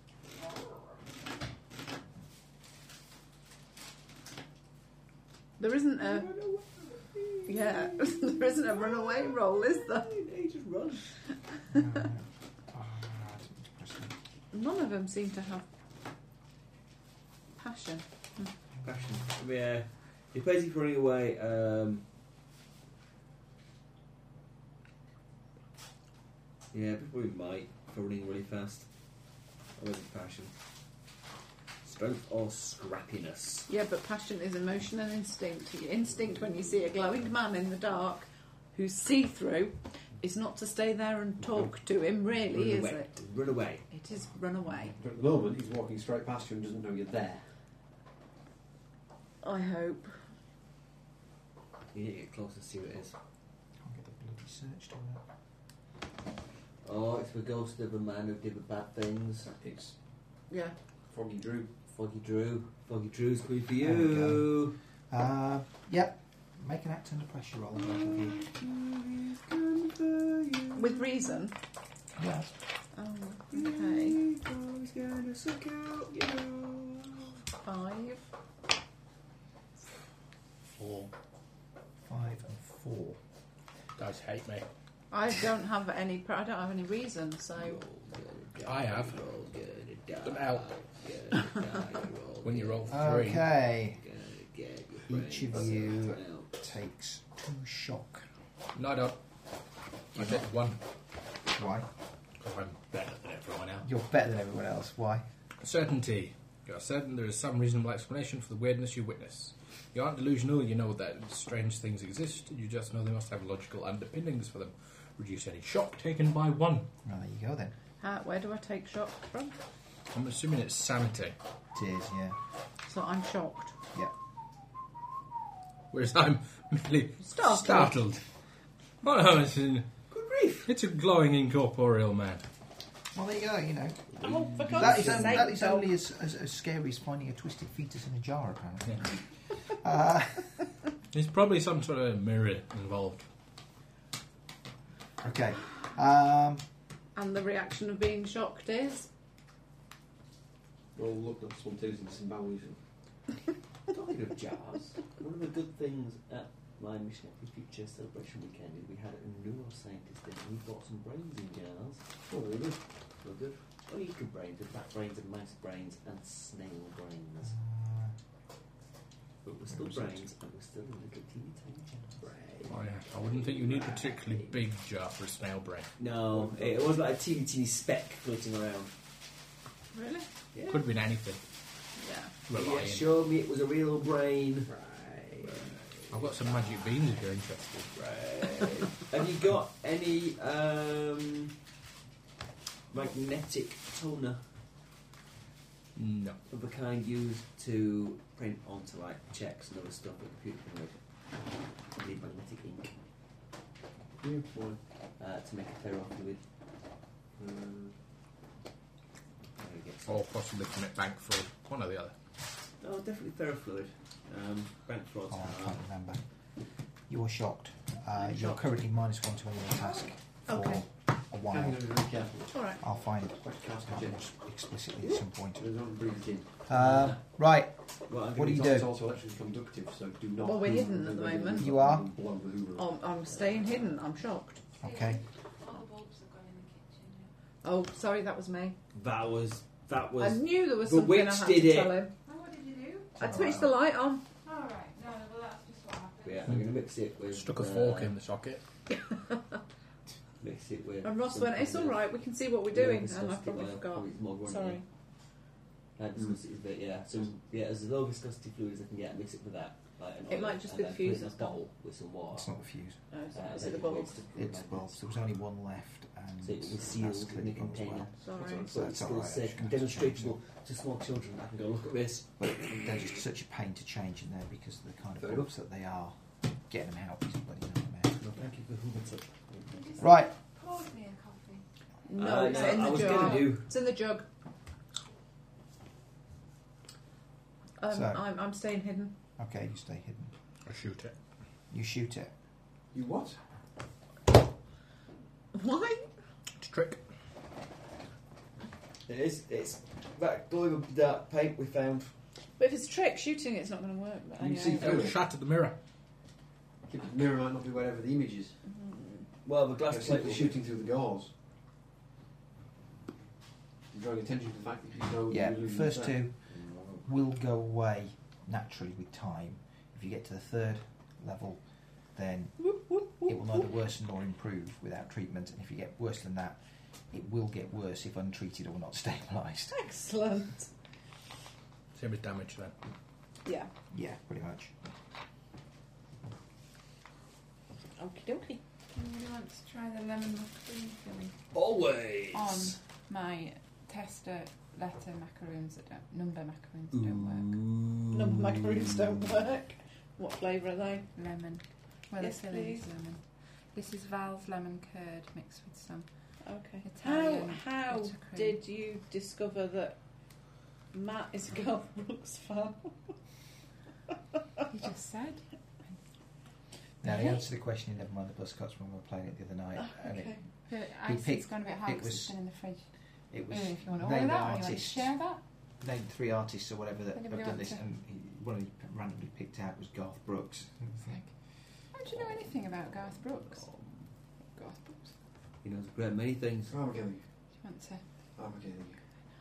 there isn't a. Yeah, Yeah, there isn't a runaway roll, is there? Hey, just run. Uh, uh, I didn't press that. None of them seem to have passion. Passion. Yeah. He pays you for running away. Um, yeah, probably might for running really fast. Or is it passion? Strength or scrappiness? Yeah, but passion is emotion and instinct. Your instinct when you see a glowing man in the dark who's see through is not to stay there and talk to him, run really, is away. it? Run away. It is run away. But at the moment, he's walking straight past you and doesn't know you're there. I hope. You need to get close and see what it is. Can't get the bloody search to work. Oh, it's the ghost of a man who did the bad things. It's Yeah. Foggy Drew. Foggy Drew. Foggy Drew's coming for There we you. Uh, yep. Make an act under pressure roll. on both of you. With reason. Yes. Oh, okay. Five. Four. Five and four. Guys hate me. I don't have any. Pr- I don't have any reason. So I have. Don't help. When you roll three. Okay. Each of you takes two shock. No, I don't. I take one. Why? Because I'm better than everyone else. You're better than everyone else. Why? Certainty. You are certain there is some reasonable explanation for the weirdness you witness. You aren't delusional, you know that strange things exist, you just know they must have logical underpinnings for them. Reduce any shock taken by one. Well, there you go then. how, where do I take shock from? I'm assuming it's sanity. Tears, yeah. So I'm shocked. Yep. Whereas I'm merely Startled. startled. Oh no, it's, an- Good grief. it's a glowing incorporeal man. Well, there you go, you know. Oh, for God's That is, on- sake, that is Dom. only as, as, as scary as finding a twisted fetus in a jar, apparently. Yeah. Uh, There's probably some sort of mirror involved. okay. Um, And the reaction of being shocked is Well, Oh, look, that's one too, some bad reason. Talking of jars, one of the good things at my Mission at the Future celebration weekend is we had a neuroscientist in and he bought some brains in jars. Oh, really? Well, good. Only you could brains, there's bat brains and mouse brains and snail brains. But we're still brains and we're still in little teeny tiny jars. Oh, yeah. I wouldn't think you need a particularly big jar for a snail brain. No, it was like a teeny teeny speck floating around. really. Yeah. Could have been anything. Yeah. We're Yeah, lying. show me it was a real brain. I've got some magic beans if you're interested. Right. Have you got any um, magnetic toner No. of the kind used to print onto like checks and other stuff that the computer can read? You need magnetic ink Yeah, why? uh, to make a ferocity with. Um, There we go. Or possibly commit bank fraud. One or the other. No, definitely ferrofluid. Um, bank frauds. oh, I are- can't remember. You are shocked. Uh, I'm you're shocked. currently minus one to any other task for Okay. a I'm while. going to be very careful. All right. I'll find Quite cast that magic. more explicitly at some point. They don't breathe in. Um, right. Well, I'm What do gonna you be- do? It's also electrically conductive, so do not. Well, we're Hoover hidden at the regularly moment. You are? Blow the Hoover. I'm, I'm staying hidden. I'm shocked. Okay. All the bulbs have gone in the kitchen. yeah. Oh, sorry, that was me. That was that I was. knew there was the something I witch had did to it. tell him. Oh, what did you do? I switched the light on. All right. No, no, well, that's just what happened. Yeah, I'm gonna mix it with. Stuck a uh, fork in the socket. Mix it with. And Ross went, "It's all something right. We can see what we're Yeah, doing." it's And I disgusting, probably well, forgot. it's more runny. Sorry. I discussed it a bit, yeah. So, yeah, as low viscosity fluid as I can get, mix it with that. Like an It olive, might just and be then the put it in fuse a that's gone. bottle with some water. It's not the fuse. No, it's Uh, not- is then it the you bulbs? mix it with It's magnets. bulbs. There was only one left, and So it was that's sealed in clearly a gone as container. well. Sorry. So That's it's still alright, safe actually, and that's demonstrable to small children. I can go, look at this. But they're just such a pain to change in there because of the kind of Fair bulbs that they are. Getting them out is a bloody nightmare. No, thank you for who You just Right. Poured me a coffee. No, Uh, it's no, in the I was jar. gonna do- It's in the jug. Um, So- I'm, I'm staying hidden. Okay, you stay hidden. I shoot it. You shoot it. You what? Why? It's a trick. It is, it's that glowing of dark paint we found. But if it's a trick shooting, it's not going to work. But You anyway, see It through was it. shot at the mirror. The mirror might not be wherever the image is. Well, the glass That's plate simply will shooting through the gauze. You're drawing attention to the fact that you know Yeah, you're losing first the set. two will go away naturally with time. If you get to the third level, then it will neither worsen nor improve without treatment. And if you get worse than that, it will get worse if untreated or not stabilised. Excellent. Same as damage then. Yeah. Yeah, pretty much. Okie dokie. Anybody Mm, want to try the lemon macaroon filling always. on my tester letter macaroons that don't number macaroons that don't work? Ooh. Number Mm. macaroons don't work. What flavour are they? Lemon. Well, Yes, the filling is please. lemon. This is Val's lemon curd mixed with some. Okay. Italian how how butter cream. did you discover that Matt is a Garth Brooks fan? You just said. Now, the Really? answer to the question, you never mind the Buzzcocks when we were playing it the other night. And okay. The ice picked- has gone a bit hard it because it's was- been in the fridge. it, it was Mm, if you want to they order were that, or you want to artists. share that. named three artists or whatever that Anybody have done want this, to- and he, one he randomly picked out was Garth Brooks. It's like, How do you know anything about Garth Brooks? Garth Brooks. He knows a great many things. I'm killing you. Do you want to? I'm killing you.